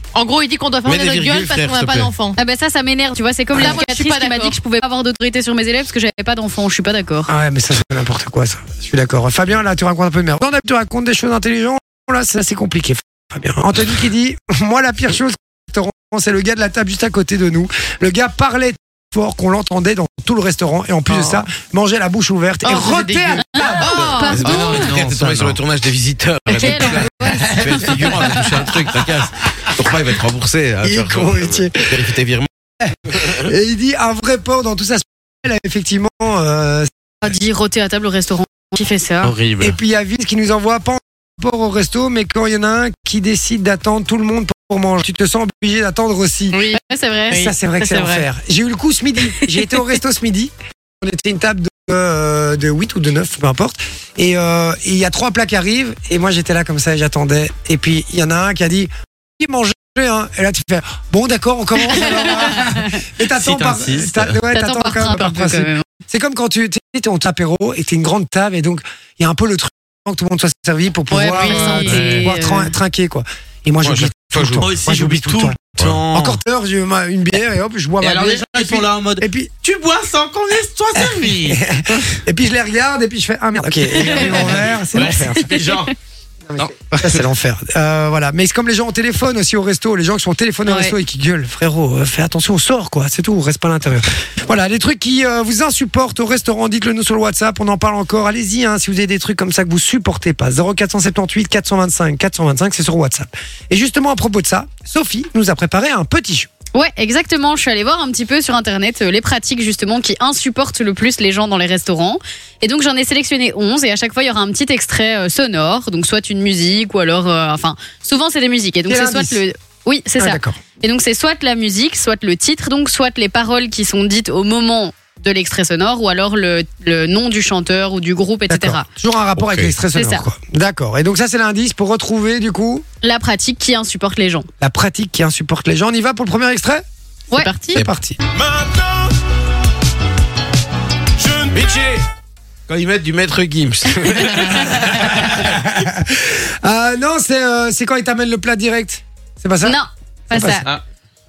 En gros, il dit qu'on doit Mets fermer des notre virgules, gueule parce frère, qu'on n'a s'il te pas plaît. d'enfant. Ah ben ça, ça m'énerve. Tu vois, c'est comme Là, la Ah, moi, je suis l'éducatrice pas qui m'a dit d'accord. que je pouvais pas avoir d'autorité sur mes élèves parce que j'avais pas d'enfant. Je suis pas d'accord. Ah ouais, mais ça, c'est n'importe quoi, ça. Je suis d'accord. Fabien, là, tu racontes un peu de merde. Non, là, tu racontes des choses intelligentes. Là, c'est c'est compliqué, Fabien. Anthony qui dit Moi, la pire chose au restaurant, c'est le gars de la table juste à côté de nous. Le gars parlait fort qu'on l'entendait dans tout le restaurant et en plus de ça, mangeait la bouche ouverte et Oh, c'est rotait à dégueu. Oh, Ah non, mais Non, frère, t'es ça, tombé sur non. le tournage des visiteurs. Tu Quelle fais le figurant, il va toucher un truc, ta casse. Pourquoi il va être remboursé hein, Il est genre, con, Etier. Vérifie tes virements. Et il dit un vrai porc dans tout ça. Là, effectivement. euh, On dit roter à table au restaurant. Qui fait ça Horrible. et puis il y a Vince qui nous envoie pas en rapport au resto, mais quand il y en a un qui décide d'attendre tout le monde pour manger, tu te sens obligé d'attendre aussi. Oui. Ouais, c'est vrai. ça, c'est vrai que ça, c'est c'est vrai. l'enfer. J'ai eu le coup ce midi. J'ai été au resto ce midi. On était une table de, euh, de 8 ou de 9, peu importe. Et euh, et il y a trois plats qui arrivent. Et moi, j'étais là comme ça et j'attendais. Et puis, il y en a un qui a dit Il mangeait. Hein. Et là, tu fais Bon, d'accord, on commence. alors, hein. Et t'attends Si par. t'insistes. t'a- ouais, T'attends par quand même trappe un par peu quand principe. même. C'est comme quand tu es ton apéro et t'es une grande table. Et donc, il y a un peu le truc que tout le monde soit servi pour pouvoir, Ouais, oui, euh, santé, pouvoir trin- euh. trinquer. Quoi. Et moi, Moi, à j'oublie tout chaque fois, le je- temps. Moi aussi, Moi, j'oublie tout le temps. Encore tout à l'heure, j'ai eu ma- une bière et hop, je bois Et ma alors, bière. les gens, ils sont là en mode. Et puis, Tu bois sans qu'on ait toi servi. et puis je les regarde et puis je fais ah merde ok Et j'ai pris mon verre, c'est Ouais, l'enfer c'est des gens. ça c'est l'enfer Euh, voilà mais c'est comme les gens au téléphone aussi au resto les gens qui sont au téléphone au Ouais. resto et qui gueulent frérot euh, fais attention on sort quoi c'est tout on reste pas à l'intérieur voilà les trucs qui euh, vous insupportent au restaurant dites-le nous sur le WhatsApp on en parle encore allez-y hein, si vous avez des trucs comme ça que vous supportez pas 0478 425 425 c'est sur WhatsApp et justement à propos de ça Sophie nous a préparé un petit jeu Ouais, exactement. Je suis allée voir un petit peu sur internet euh, les pratiques justement qui insupportent le plus les gens dans les restaurants. Et donc j'en ai sélectionné 11 et à chaque fois il y aura un petit extrait euh, sonore, donc soit une musique ou alors euh, enfin souvent c'est des musiques et donc Et c'est l'indice. soit le Oui, c'est Ah, ça. d'accord Et donc c'est soit la musique, soit le titre, donc soit les paroles qui sont dites au moment de l'extrait sonore ou alors le, le nom du chanteur ou du groupe, etc. D'accord. toujours un rapport Ok. avec l'extrait C'est sonore ça. quoi. d'accord et donc ça c'est l'indice pour retrouver du coup La pratique qui insupporte les gens. la pratique qui insupporte les gens. On y va pour le premier extrait Ouais. parti. C'est parti. Maintenant, je ne bitché. Quand ils mettent du maître Gims. Euh, non, c'est euh, c'est quand ils t'amènent le plat direct. C'est pas ça non, pas passe. ça.